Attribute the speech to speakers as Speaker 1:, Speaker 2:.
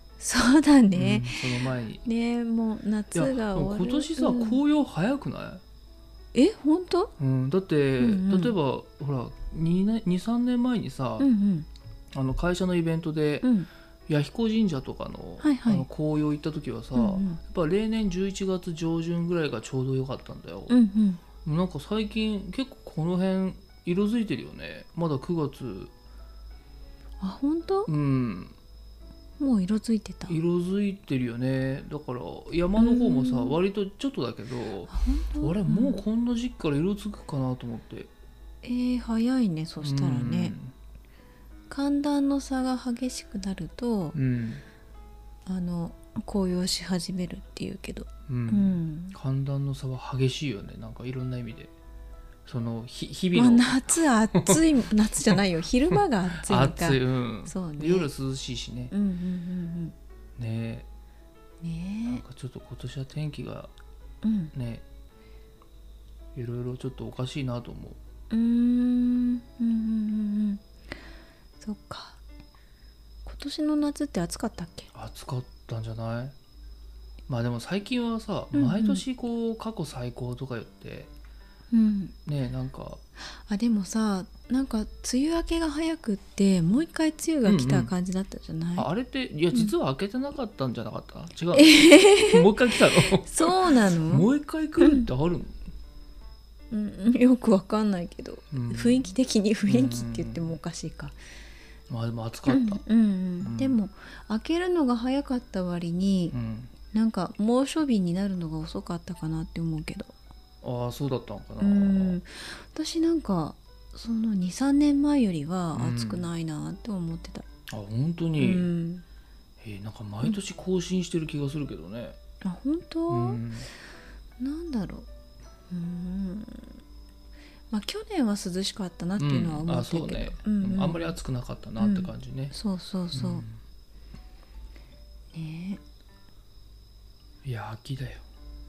Speaker 1: そうだ
Speaker 2: う、
Speaker 1: ね、
Speaker 2: うんその前に
Speaker 1: ねえもう
Speaker 2: い
Speaker 1: 夏
Speaker 2: や
Speaker 1: が
Speaker 2: で
Speaker 1: 終
Speaker 2: も
Speaker 1: わる
Speaker 2: 今年さ、
Speaker 1: うん
Speaker 2: 紅葉早くない
Speaker 1: え本当
Speaker 2: うん、だって、
Speaker 1: うんうん
Speaker 2: 例えばほら23年前にさ、
Speaker 1: うんうん
Speaker 2: あの会社のイベントで、
Speaker 1: うん
Speaker 2: 弥彦神社とかの,、
Speaker 1: はいはい
Speaker 2: あの紅葉行った時はさ、
Speaker 1: うんうん
Speaker 2: やっぱ例年11月上旬ぐらいがちょうど良かったんだよ、
Speaker 1: うんうん
Speaker 2: なんか最近結構この辺色づいてるよねまだ9月
Speaker 1: あ本当
Speaker 2: うん
Speaker 1: もう色づいてた
Speaker 2: 色づいてるよねだから山の方もさ、
Speaker 1: うん
Speaker 2: 割とちょっとだけど
Speaker 1: あ本当
Speaker 2: あれもうこんな時期から色づくかなと思って
Speaker 1: えー、早いねそしたら
Speaker 2: う
Speaker 1: ね、
Speaker 2: ん
Speaker 1: 寒暖の差が激しくなると
Speaker 2: うん
Speaker 1: あの紅葉し始めるっていうけど、
Speaker 2: う
Speaker 1: うんん
Speaker 2: 寒暖の差は激しいよねなんかいろんな意味でそのひ日
Speaker 1: まあ、
Speaker 2: 々の
Speaker 1: 夏暑い 夏じゃないよ昼間が暑いのか
Speaker 2: 暑い、うん、
Speaker 1: そうね
Speaker 2: 夜涼しいしね
Speaker 1: うんうんうん
Speaker 2: ね
Speaker 1: う
Speaker 2: えな
Speaker 1: ん
Speaker 2: ん
Speaker 1: ね
Speaker 2: かちょっと今年は天気が
Speaker 1: えうん
Speaker 2: ねいろいろちょっとおかしいなと思う
Speaker 1: うーんうんうんうんうんそっか今年の夏って暑かったっけ
Speaker 2: 暑かったんじゃないまあでも最近はさ、
Speaker 1: うんうん
Speaker 2: 毎年こう過去最高とか言って
Speaker 1: うん
Speaker 2: ねえなんか
Speaker 1: あでもさなんか梅雨明けが早くってもう一回梅雨が来た感じだったじゃない、
Speaker 2: ああれっていや
Speaker 1: ん
Speaker 2: 実は開けてなかったんじゃなかった、違う、
Speaker 1: え
Speaker 2: もう一回来たの
Speaker 1: ー、そうなの
Speaker 2: もう一回来るってあるの、
Speaker 1: うん、よくわかんないけど、
Speaker 2: うん
Speaker 1: 雰囲気的に雰囲気って言ってもおかしいか。
Speaker 2: まあでも暑かった
Speaker 1: うんうん
Speaker 2: うん
Speaker 1: でも開けるのが早かった割に
Speaker 2: うん、
Speaker 1: なんか猛暑日になるのが遅かったかなって思うけど、
Speaker 2: ああそうだったのかな、
Speaker 1: うん、私なんかその23年前よりは
Speaker 2: うん
Speaker 1: 暑くないなって思ってた、
Speaker 2: あ本当
Speaker 1: う
Speaker 2: に、
Speaker 1: ん
Speaker 2: えーなんか毎年更新してる気がするけどね、
Speaker 1: あ本当、
Speaker 2: うん
Speaker 1: なんだろううんまあ去年は涼しかったなっていうのは
Speaker 2: うん
Speaker 1: 思
Speaker 2: あ
Speaker 1: ったけ
Speaker 2: そ
Speaker 1: ど、
Speaker 2: う
Speaker 1: うん
Speaker 2: ね、
Speaker 1: う
Speaker 2: あんまり暑くなかったなって感じね、
Speaker 1: そうそうそう、
Speaker 2: ん
Speaker 1: ねえ
Speaker 2: いや秋だよ